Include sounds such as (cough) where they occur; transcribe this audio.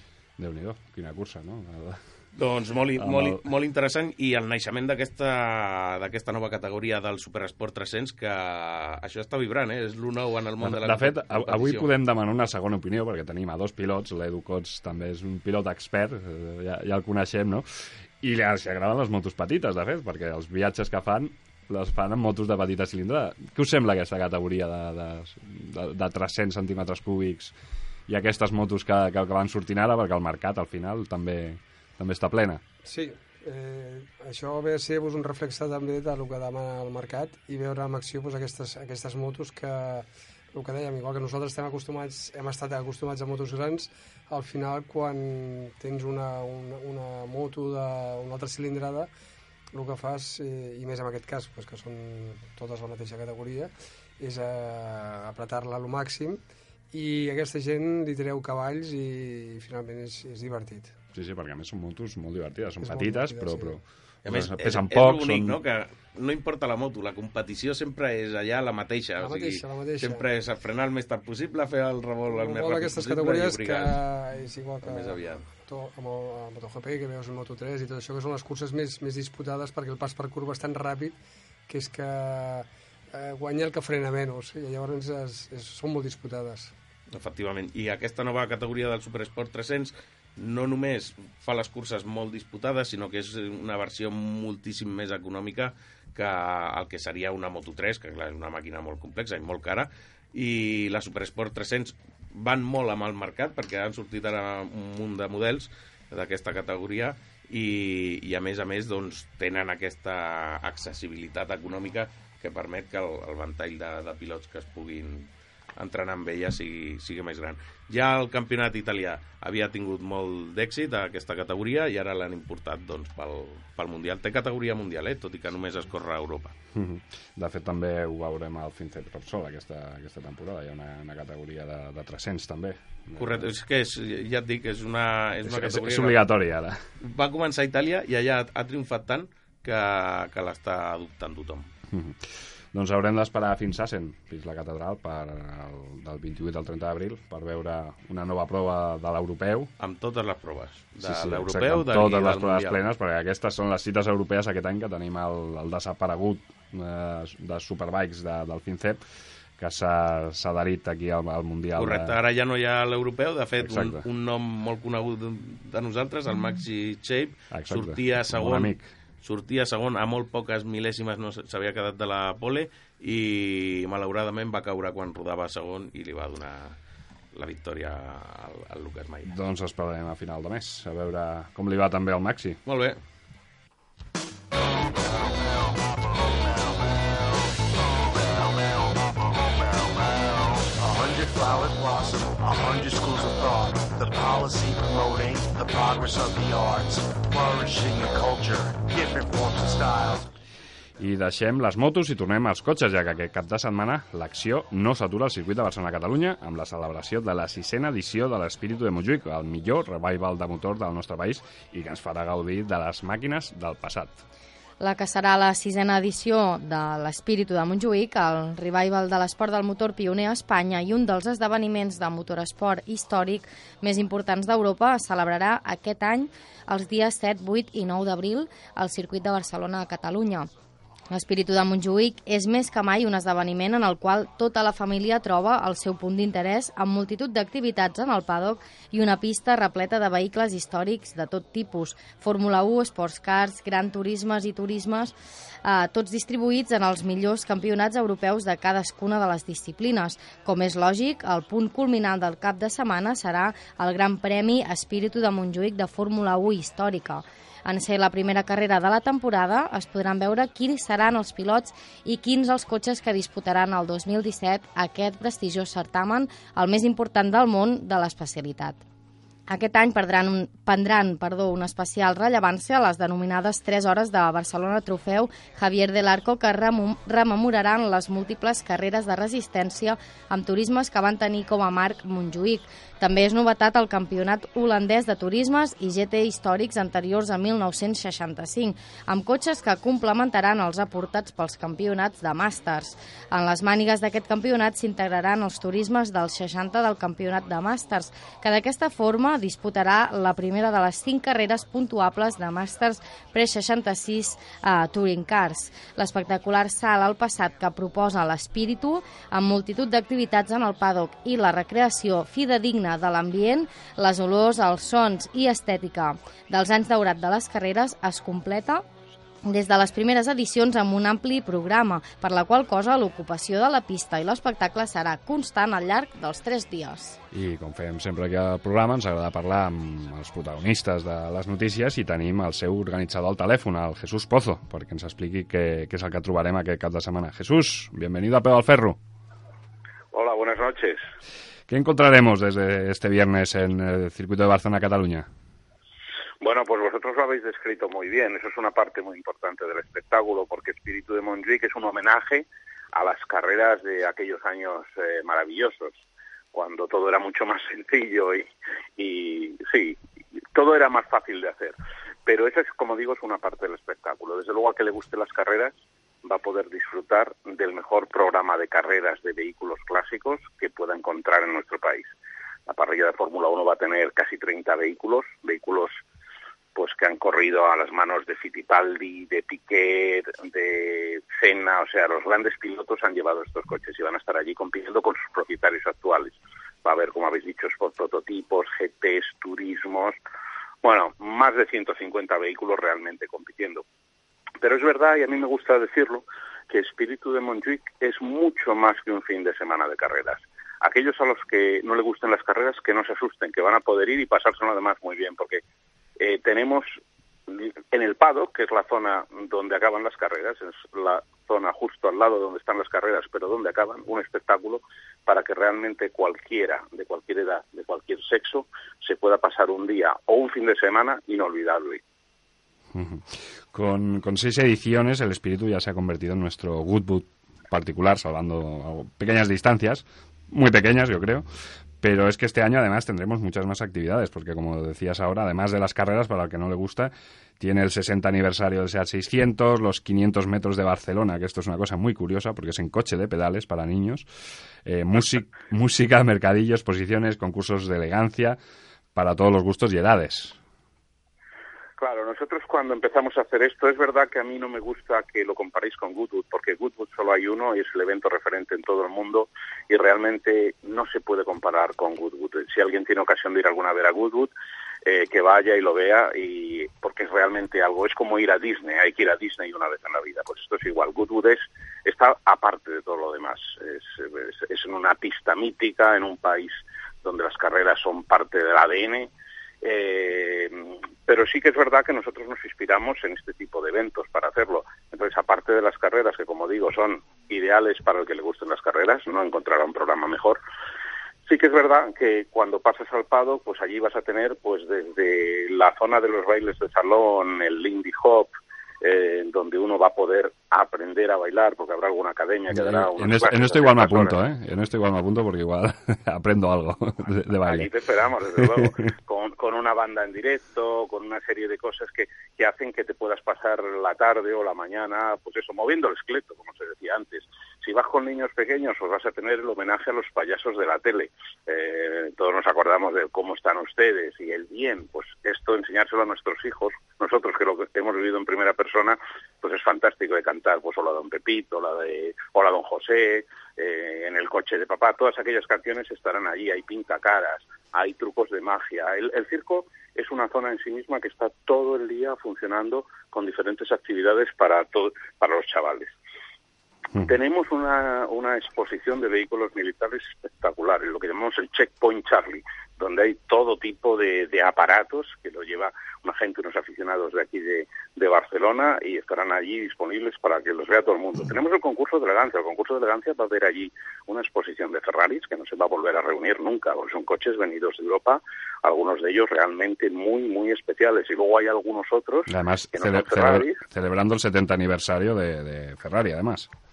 Déu-n'hi-do, quina cursa, no? Doncs molt, Amb molt, el- molt interessant i el naixement d'aquesta nova categoria del Superesport 300 que això està vibrant, eh? és l'1 nou en el món de, la de fet, avui podem demanar una segona opinió, perquè tenim a dos pilots, l'Edu Cots també és un pilot expert, eh, ja, ja el coneixem, no? I li agraden les motos petites, de fet, perquè els viatges que fan les fan amb motos de petita cilindrada. Què us sembla aquesta categoria de, de, de, de 300 centímetres cúbics i aquestes motos que, que, que van sortint ara, perquè el mercat al final també, també està plena. Sí, eh, això ve a ser doncs, un reflexe també del que demana el mercat i veure en acció doncs, aquestes, aquestes motos que, el que dèiem, igual que nosaltres estem acostumats, hem estat acostumats a motos grans, al final quan tens una, una, una moto d'una altra cilindrada, el que fas, eh, i més en aquest cas, doncs, que són totes la mateixa categoria, és eh, apretar-la al màxim i aquesta gent li treu cavalls i finalment és, és divertit. Sí, sí, perquè a més són motos molt divertides, són És petites, divertida, però, sí. però, A més, però és, pesen és poc. l'únic, són... no?, que no importa la moto, la competició sempre és allà la mateixa. La o sigui, mateixa, la mateixa. Sempre és frenar el més tard possible, fer el revolt el El més ràpid possible categories i que és igual que més aviat. to, amb el amb MotoGP, que veus el Moto3 i tot això, que són les curses més, més disputades perquè el pas per curva és tan ràpid que és que eh, guanya el que frena menys i llavors és, és, són molt disputades. Efectivament. I aquesta nova categoria del Supersport 300 no només fa les curses molt disputades, sinó que és una versió moltíssim més econòmica que el que seria una Moto3, que clar, és una màquina molt complexa i molt cara, i la Supersport 300 van molt amb el mercat perquè han sortit ara un munt de models d'aquesta categoria i, i a més a més doncs, tenen aquesta accessibilitat econòmica que permet que el, el ventall de, de pilots que es puguin entrenar amb ella sigui, sigui més gran. Ja el campionat italià havia tingut molt d'èxit a aquesta categoria i ara l'han importat doncs, pel, pel Mundial. Té categoria mundial, eh? tot i que només es corre a Europa. Mhm. De fet, també ho veurem al FinCET Repsol aquesta, aquesta temporada. Hi ha una, una categoria de, de 300, també. Correcte, és que és, ja et dic, és una, és És, una és, categoria és obligatori, ara. que va començar a Itàlia i allà ha triomfat tant que, que l'està adoptant tothom. Mhm. Doncs haurem d'esperar fins a Assen, fins la catedral, per el, del 28 al 30 d'abril, per veure una nova prova de l'europeu. Amb totes les proves. De Sí, sí, l'europeu, exacte, amb de, totes les proves Mundial. plenes, perquè aquestes són les cites europees aquest any que tenim el, el desaparegut eh, de Superbikes de, del FinCEP, que s'ha adherit aquí al, al Mundial. Correcte, De... ara ja no hi ha l'europeu, de fet, un, Exacte. un nom molt conegut de nosaltres, el Maxi Shape, Exacte. sortia segon. Sortia segon a molt poques mil·lèsimes, no s'havia quedat de la pole, i malauradament va caure quan rodava segon i li va donar la victòria al, al Lucas Maia. Doncs esperarem a final de mes, a veure com li va també al Maxi. Molt bé. Blossom, a hundred schools of thought. The policy promoting the progress of the arts, I deixem les motos i tornem als cotxes, ja que aquest cap de setmana l'acció no s'atura al circuit de Barcelona-Catalunya amb la celebració de la sisena edició de l'Espíritu de Montjuïc, el millor revival de motor del nostre país i que ens farà gaudir de les màquines del passat. La que serà la sisena edició de l'Espíritu de Montjuïc, el revival de l'esport del motor pioner a Espanya i un dels esdeveniments de motoresport històric més importants d'Europa es celebrarà aquest any els dies 7, 8 i 9 d'abril al circuit de Barcelona a Catalunya. L'Espíritu de Montjuïc és més que mai un esdeveniment en el qual tota la família troba el seu punt d'interès amb multitud d'activitats en el paddock i una pista repleta de vehicles històrics de tot tipus, Fórmula 1, sports cars, gran turismes i turismes, eh, tots distribuïts en els millors campionats europeus de cadascuna de les disciplines. Com és lògic, el punt culminant del cap de setmana serà el Gran Premi Espíritu de Montjuïc de Fórmula 1 històrica. En ser la primera carrera de la temporada, es podran veure quins seran els pilots i quins els cotxes que disputaran el 2017 aquest prestigiós certamen, el més important del món de l'especialitat. Aquest any perdran un, prendran perdó, una especial rellevància a les denominades 3 hores de Barcelona Trofeu Javier del Arco que remem- rememoraran les múltiples carreres de resistència amb turismes que van tenir com a marc Montjuïc. També és novetat el campionat holandès de turismes i GT històrics anteriors a 1965, amb cotxes que complementaran els aportats pels campionats de Masters. En les mànigues d'aquest campionat s'integraran els turismes dels 60 del campionat de Masters, que d'aquesta forma disputarà la primera de les cinc carreres puntuables de Masters Pre-66 a Touring Cars. L'espectacular salt al passat que proposa l'Espíritu, amb multitud d'activitats en el paddock i la recreació fidedigna de l'ambient, les olors, els sons i estètica dels anys daurat de les carreres es completa des de les primeres edicions amb un ampli programa, per la qual cosa l'ocupació de la pista i l'espectacle serà constant al llarg dels tres dies. I com fem sempre aquí al programa, ens agrada parlar amb els protagonistes de les notícies i tenim el seu organitzador al telèfon, el Jesús Pozo, perquè ens expliqui què, què és el que trobarem aquest cap de setmana. Jesús, bienvenido a Peu al Ferro. Hola, buenas noches. ¿Qué encontraremos desde este viernes en el circuito de Barcelona-Cataluña? Bueno, pues vosotros lo habéis descrito muy bien. Eso es una parte muy importante del espectáculo, porque Espíritu de Montjuïc es un homenaje a las carreras de aquellos años eh, maravillosos, cuando todo era mucho más (laughs) sencillo y, y sí, todo era más fácil de hacer. Pero esa es, como digo, es una parte del espectáculo. Desde luego, a que le gusten las carreras va a poder disfrutar del mejor programa de carreras de vehículos clásicos que pueda encontrar en nuestro país. La parrilla de Fórmula 1 va a tener casi 30 vehículos, vehículos pues que han corrido a las manos de Fittipaldi, de Piquet, de Senna, o sea, los grandes pilotos han llevado estos coches y van a estar allí compitiendo con sus propietarios actuales. Va a haber, como habéis dicho, prototipos, GTs, turismos, bueno, más de 150 vehículos realmente compitiendo. Pero es verdad, y a mí me gusta decirlo, que Espíritu de Montjuïc es mucho más que un fin de semana de carreras. Aquellos a los que no le gusten las carreras, que no se asusten, que van a poder ir y pasárselo además muy bien, porque eh, tenemos en el Pado, que es la zona donde acaban las carreras, es la zona justo al lado donde están las carreras, pero donde acaban, un espectáculo para que realmente cualquiera, de cualquier edad, de cualquier sexo, se pueda pasar un día o un fin de semana inolvidable. Con, con seis ediciones, el espíritu ya se ha convertido en nuestro Goodwood particular, salvando pequeñas distancias, muy pequeñas yo creo, pero es que este año además tendremos muchas más actividades, porque como decías ahora, además de las carreras, para el que no le gusta, tiene el 60 aniversario del SEAT 600, los 500 metros de Barcelona, que esto es una cosa muy curiosa, porque es en coche de pedales para niños, eh, (laughs) música, mercadillos, exposiciones, concursos de elegancia, para todos los gustos y edades. Claro, nosotros cuando empezamos a hacer esto, es verdad que a mí no me gusta que lo comparéis con Goodwood, porque Goodwood solo hay uno y es el evento referente en todo el mundo y realmente no se puede comparar con Goodwood. Si alguien tiene ocasión de ir alguna vez a Goodwood, eh, que vaya y lo vea, y porque es realmente algo, es como ir a Disney, hay que ir a Disney una vez en la vida, pues esto es igual. Goodwood es, está aparte de todo lo demás, es, es, es en una pista mítica, en un país donde las carreras son parte del ADN, eh, pero sí que es verdad que nosotros nos inspiramos en este tipo de eventos para hacerlo. Entonces, aparte de las carreras, que como digo son ideales para el que le gusten las carreras, no encontrará un programa mejor. Sí que es verdad que cuando pasas al Pado, pues allí vas a tener, pues desde la zona de los bailes de salón, el Lindy Hop, eh, donde uno va a poder aprender a bailar, porque habrá alguna academia que dará En, es, en esto igual me apunto, ¿eh? En esto igual me apunto porque igual (laughs) aprendo algo (laughs) de, de baile. Te esperamos, desde luego, (laughs) con, con, una banda en directo, con una serie de cosas que, que hacen que te puedas pasar la tarde o la mañana, pues eso, moviendo el esqueleto, como se decía antes. Si vas con niños pequeños, pues vas a tener el homenaje a los payasos de la tele. Eh, todos nos acordamos de cómo están ustedes y el bien, pues esto enseñárselo a nuestros hijos, nosotros que lo que hemos vivido en primera persona, pues es fantástico de cantar, pues hola Don Pepito, la de hola Don José, eh, en el coche de papá, todas aquellas canciones estarán allí, hay pintacaras, hay trucos de magia. El, el circo es una zona en sí misma que está todo el día funcionando con diferentes actividades para, todo, para los chavales. Tenemos una, una exposición de vehículos militares espectaculares, lo que llamamos el Checkpoint Charlie, donde hay todo tipo de, de aparatos que lo lleva una gente, unos aficionados de aquí de, de, Barcelona y estarán allí disponibles para que los vea todo el mundo. Tenemos el concurso de elegancia. El concurso de elegancia va a haber allí una exposición de Ferraris que no se va a volver a reunir nunca, porque son coches venidos de Europa, algunos de ellos realmente muy, muy especiales. Y luego hay algunos otros además, que no cele son Ferraris. celebrando el 70 aniversario de, de Ferrari, además.